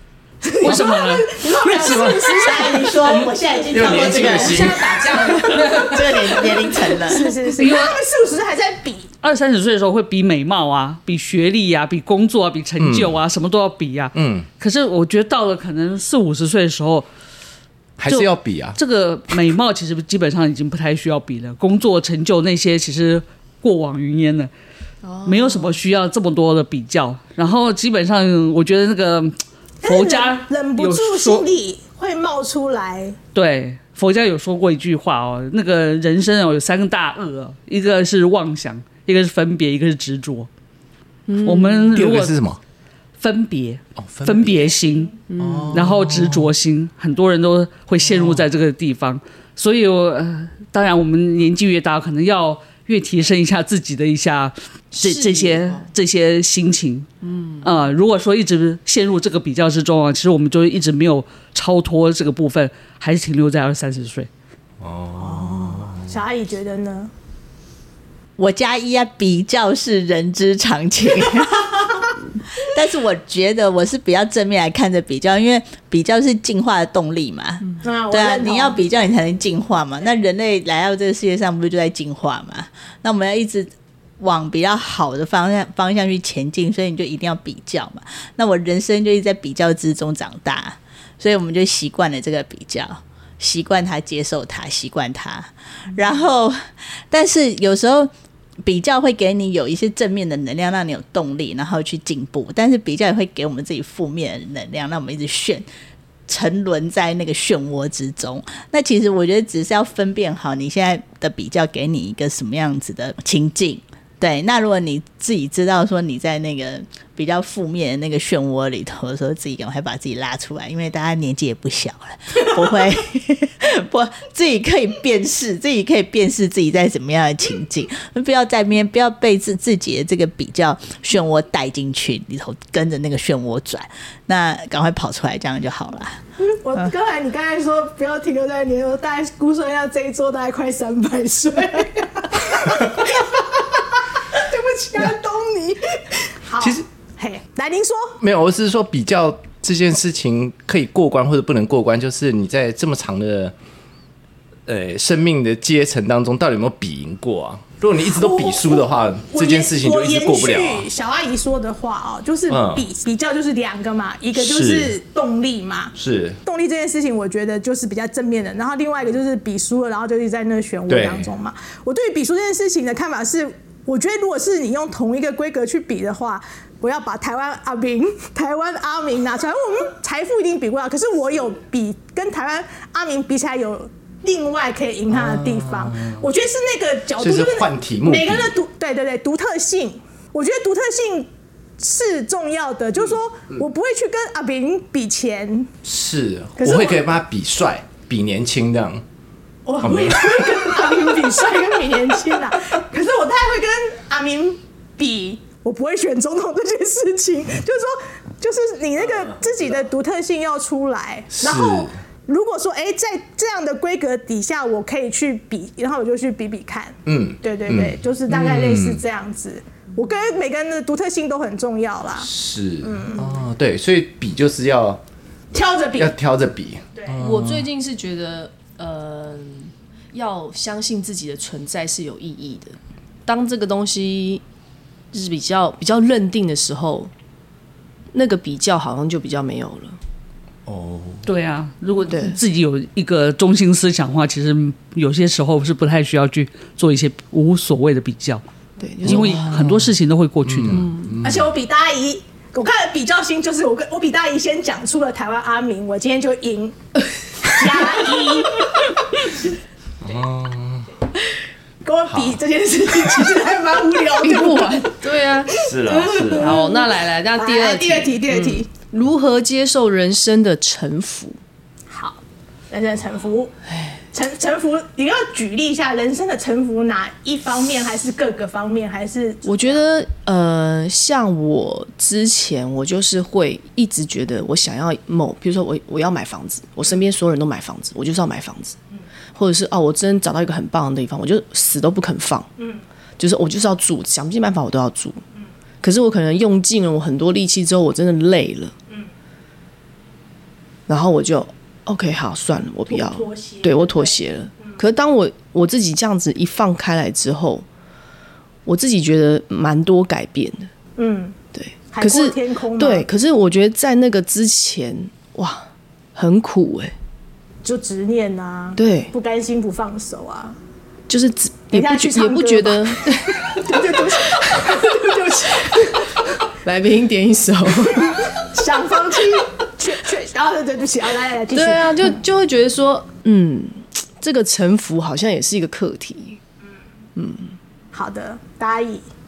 为什么呢？你说什么？大姨说：“我现在已经又跳过年这轻个的心， 这个年年龄层了。是是是，因为他们四五十岁还在比，二三十岁的时候会比美貌啊，比学历啊，比工作啊，比成就啊，什么都要比啊。嗯，可是我觉得到了可能四五十岁的时候，还是要比啊。这个美貌其实基本上已经不太需要比了，工作成就那些其实过往云烟了，哦没有什么需要这么多的比较。然后基本上，我觉得那个嗯佛家哎忍忍不有住说心里会冒出来。对佛家有说过一句话哦，那个人生哦有三个大恶、哦，一个是妄想，一个是分别，一个是执着。嗯我们第二如果个是什么？分别，哦，哦分别心，然后执着心，很多人都会陷入在这个地方。所以我，呃，当然我们年纪越大，可能要越提升一下自己的一下这视野这些哦这些心情。嗯，呃，如果说一直陷入这个比较之中啊，其实我们就一直没有超脱这个部分，还是停留在二三十岁。小阿姨觉得呢？我加一啊，比较是人之常情。 但是我觉得我是比较正面来看着比较，因为比较是进化的动力嘛。啊，我对啊，认同你要比较你才能进化嘛。那人类来到这个世界上，不是就在进化嘛？那我们要一直往比较好的方向方向去前进，所以你就一定要比较嘛。那我人生就一直在比较之中长大，所以我们就习惯了这个比较，习惯它，接受它，习惯它。然后，但是有时候。比较会给你有一些正面的能量，让你有动力，然后去进步。但是比较也会给我们自己负面的能量，让我们一直炫沉沦在那个漩涡之中。那其实我觉得只是要分辨好你现在的比较给你一个什么样子的情境。对，那如果你自己知道说你在那个比较负面的那个漩涡里头的时候，自己赶快把自己拉出来，因为大家年纪也不小了， 不会不自己可以辨识，自己可以辨识自己在什么样的情境，不要在面不要被自自己的这个比较漩涡带进去里头，跟着那个漩涡转，那赶快跑出来，这样就好了。 我刚才你刚才说不要停留在年头，大概估算一下这一桌大概快三百岁。 对不起，安东尼。好，其实嘿，来您说，没有，我是说比较这件事情可以过关或者不能过关，就是你在这么长的呃生命的阶层当中，到底有没有比赢过啊？如果你一直都比输的话，我这件事情就一直过不了我啊延续。小阿姨说的话哦，就是嗯比比较就是两个嘛，一个就是是动力嘛。是，动力这件事情，我觉得就是比较正面的。然后另外一个就是比输了，然后就一直在那个漩涡对当中嘛。我对于比输这件事情的看法是，我觉得如果是你用同一个规格去比的话，我要把台湾阿明、 台湾阿明拿出来，因为我们财富一定比不了，可是我有比跟台湾阿明比起来有。另外可以赢他的地啊方，我觉得是那个角度，所以就是是换题目每个人的独对对对独特性，我觉得独特性是重要的，就是说嗯我不会去跟阿明比钱，是，可是我会我可以帮他比帅、比年轻这样。我好我没也有会跟阿明比帅跟比年轻啊， 可是我太会跟阿明比，我不会选总统这件事情，就是说，就是你那个自己的独特性要出来，然后。如果说，哎、在这样的规格底下，我可以去比，然后我就去比比看。嗯对对对，就是大概类似这样子。我跟每个人的独特性都很重要啦，是，哦，对，所以比就是要挑着比要。挑着比，我最近是觉得，呃，要相信自己的存在是有意义的。当这个东西就是比较比较认定的时候，那个比较好像就比较没有了。 对啊，如果对自己有一个中心思想的话，其实有些时候是不太需要去做一些无所谓的比较，对，就是因为很多事情都会过去的。嗯而且我比大姨，我看的比较心就是我跟我比大姨先讲出了台湾阿明，我今天就 赢。加一。哦跟我比这件事情其实还蛮无聊比不的。完。对啊，是啦，是啦，好， 那来来，那第来二哎嗯第二，题，第二题，如何接受人生的沉浮？好，人生的沉浮，哎沉沉浮，你要举例一下人生的沉浮哪一方面，还是各个方面，还是我觉得，呃，像我之前，我就是会一直觉得我想要某，比如说我我要买房子，我身边所有人都买房子，我就是要买房子，或者是哦，我真找到一个很棒的地方，我就死都不肯放，嗯，就是我就是要住，想尽办法我都要住，可是我可能用尽了我很多力气之后，我真的累了，然后我就 OK，好，算了，我不要了，妥协？对我妥协了。可是当我我自己这样子一放开来之后，我自己觉得蛮多改变的，嗯，对。海可阔是天空嘛对，，可是我觉得在那个之前，哇，很苦哎、就执念啊，对，不甘心不放手啊，就是只也等一下不去觉唱也不歌觉得。 来宾点一 首，想放 弃，却却，然后对对不起啊，来来来，继续对，啊，就就会觉得说，嗯，这个沉浮好像也是一个课题。好的，答应